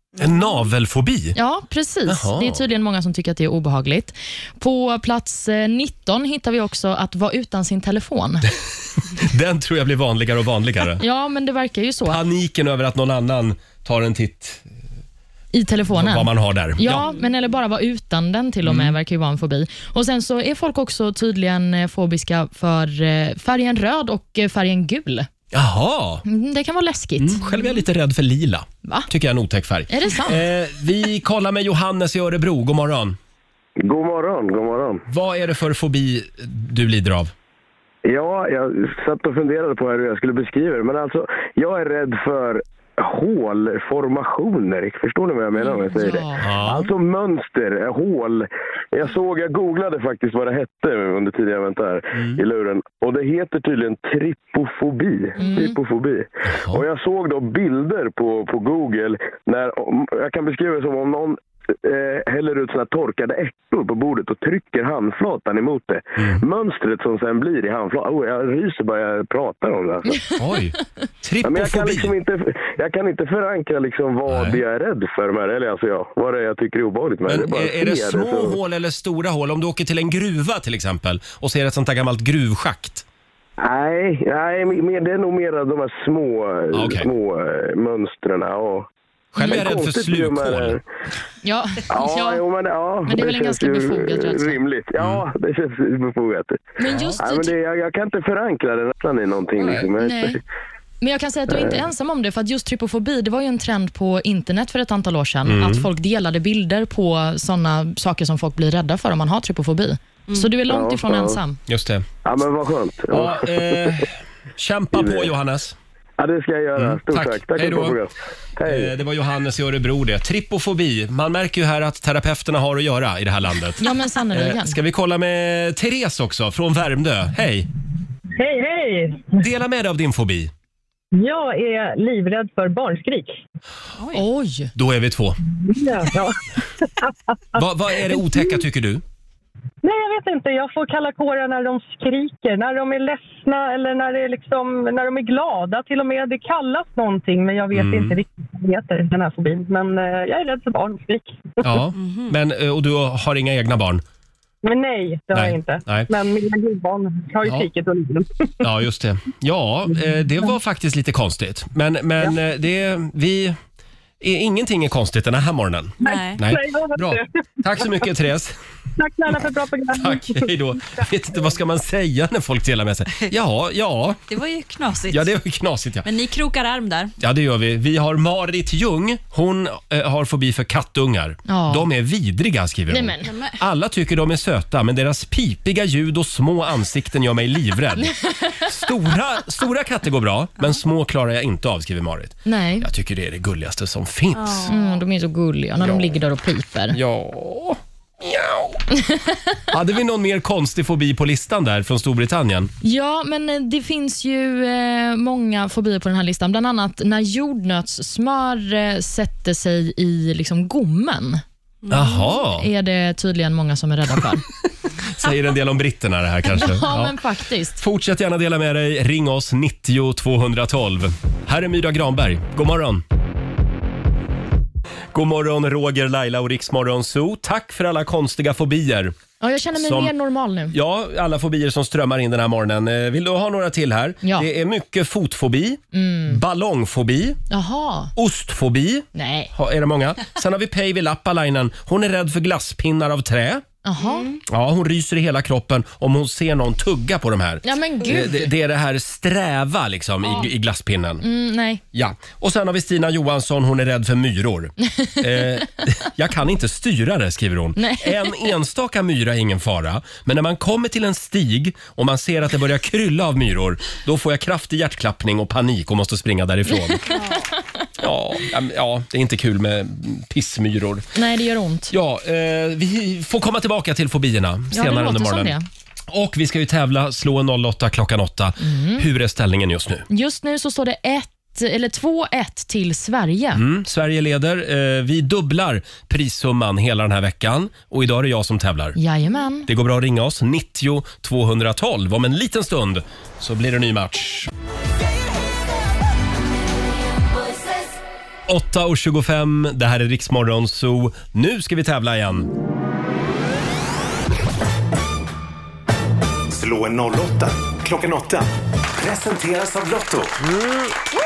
En navelfobi? Ja, precis. Jaha. Det är tydligen många som tycker att det är obehagligt. På plats eh, 19 hittar vi också att vara utan sin telefon. Den tror jag blir vanligare och vanligare. Ja, men det verkar ju så. Paniken över att någon annan tar en titt I telefonen. vad man har där. Ja, men eller bara vara utan den till och med, verkar ju vara en fobi. Och Sen så är folk också tydligen eh, fobiska för eh, färgen röd och eh, färgen gul. Jaha. Mm, Det kan vara läskigt. Själv är jag lite rädd för lila. Tycker jag är en otäck färg. Är det sant? Eh, vi kollar med Johannes i Örebro. God morgon. God morgon, god morgon. Vad är det för fobi du lider av? Ja, jag satt och funderade på hur jag skulle beskriva det. Men alltså, jag är rädd för hålformationer. Förstår ni vad jag menar om jag säger det? Alltså mönster, eh, hål. Jag såg, jag googlade faktiskt vad det hette under tiden jag väntade här i luren. Och det heter tydligen trypofobi. Trypofobi. Och jag såg då bilder på, på Google. När, om, jag kan beskriva det som om någon eh, häller ut såna här torkade ärtor på bordet och trycker handflatan emot det. Mönstret som sen blir i handflatan. Oh, jag ryser bara jag pratar om det. Alltså. Oj! Ja, men jag, kan Trypofobi. liksom inte, jag kan inte förankra liksom vad jag är rädd för med det. Eller alltså jag, vad det är jag tycker är obehagligt med det. Jag bara alltså. Är, är det ser små så- hål eller stora hål? Om du åker till en gruva till exempel och ser ett sånt här gammalt gruvschakt. Nej, nej mer, det är nog mer de här små, små eh, mönstren. Ja. Själv är Men jag rädd för konstigt ju med- slukhål. Ja, Ja, ja. Jo, men, ja, Men det är väl känns en ganska ju befogad rädsla. Rimligt. Ja, det känns ju befogat. Mm. Men just ja, du- men det, jag, jag kan inte förankra den nästan i någonting. Liksom. Jag- Nej. Men jag kan säga att du är inte Nej. ensam om det, för att just trypofobi, det var ju en trend på internet för ett antal år sedan, Mm. att folk delade bilder på sådana saker som folk blir rädda för om man har trypofobi. Så du är långt Ja, ifrån ja. ensam. Just det. Ja, men vad skönt. Ja, eh, kämpa på Johannes. Ja, det ska jag göra. Stort tack. Tack, Mm, Hej för då. frågan. Hej. Eh, Det var Johannes i Örebro det. Trypofobi. Man märker ju här att terapeuterna har att göra i det här landet. Ja, men sannerligen. Eh, Ska vi kolla med Therese också från Värmdö? Hej! Hej, hej! Dela med dig av din fobi. Jag är livrädd för barnskrik. Oj! Då är vi två. Ja, ja. Vad vad är det otäcka tycker du? Nej, jag vet inte. Jag får kalla kårar när de skriker, när de är ledsna eller när, det är liksom, när de är glada till och med. Det kallas någonting, men jag vet Mm. inte riktigt vad det heter, den här fobin. Men eh, jag är rädd för barnskrik. Ja, men, eh, och du har inga egna barn? Men nej, det har Nej, jag inte. nej. Men mina gubbbarn har ju Ja. skrikit och livet. Ja, just det. Ja, eh, det var faktiskt lite konstigt. Men, men eh, det, vi... i- Ingenting är konstigt den här morgonen. Nej. Bra. Tack så mycket, Therese. Tack snälla för ett bra program. Tack, hej då. Jag vet inte, vad ska man säga när folk delar med sig? Ja, ja. Det var ju knasigt. Ja, det var ju knasigt ja. Men ni krokar arm där. Ja, det gör vi. Vi har Marit Ljung. Hon eh, har fobi för kattungar. Ja. De är vidriga, skriver hon. Nej, men. Alla tycker de är söta, men deras pipiga ljud och små ansikten gör mig livrädd. Stora, stora katter går bra, men små klarar jag inte av, skriver Marit. Nej. Jag tycker det är det gulligaste som finns. Mm, de är så gulliga när de ligger där och piper. Ja. Hade vi någon mer konstig fobi på listan där från Storbritannien? Ja, men eh, det finns ju eh, många fobier på den här listan. Bland annat när jordnötssmör eh, sätter sig i liksom gommen. Mm. Jaha. Är det tydligen många som är rädda för. Säger en del om britterna det här kanske. ja, Ja. men faktiskt. Fortsätt gärna dela med dig. Ring oss 90 212. Här är Myra Granberg. God morgon! God morgon Roger, Laila och Riksmorgon Zoo. Tack för alla konstiga fobier. Ja, jag känner mig Som- mer normal nu. Ja, alla fobier som strömmar in den här morgonen. Eh, Vill du ha några till här? Ja. Mm. Det är mycket fotfobi, ballongfobi, Jaha. ostfobi. Nej. Ha- Är det många? Sen har vi Päivi Lappalainen. Hon är rädd för glasspinnar av trä. Jaha. Ja, hon ryser i hela kroppen om hon ser någon tugga på de här. Ja, men Det, gud. det, det är det här sträva liksom i, i glasspinnen. Mm, nej. Ja, och sen har vi Stina Johansson, hon är rädd för myror. Eh, jag kan inte styra det, skriver hon. Nej. En enstaka myra är ingen fara, men när man kommer till en stig och man ser att det börjar krylla av myror, då får jag kraftig hjärtklappning och panik och måste springa därifrån. Ja, ja, men- ja det är inte kul med pissmyror. Nej, det gör ont. Ja, eh, vi får komma tillbaka till fobierna Ja, det senare låter under som morgonen. det. Och vi ska ju tävla, slå en 08 klockan 8. Mm. Hur är ställningen just nu? Just nu så står det ett, eller 2-1 till Sverige. Mm, Sverige leder. Eh, vi dubblar prissumman hela den här veckan och idag är det jag som tävlar. Jajamän. Det går bra att ringa oss, 90 212. Om en liten stund så blir det en ny match. 8.25, det här är Riksmorgon Zoo. Nu ska vi tävla igen. Slå en 08 klockan 8. Presenteras av Lotto.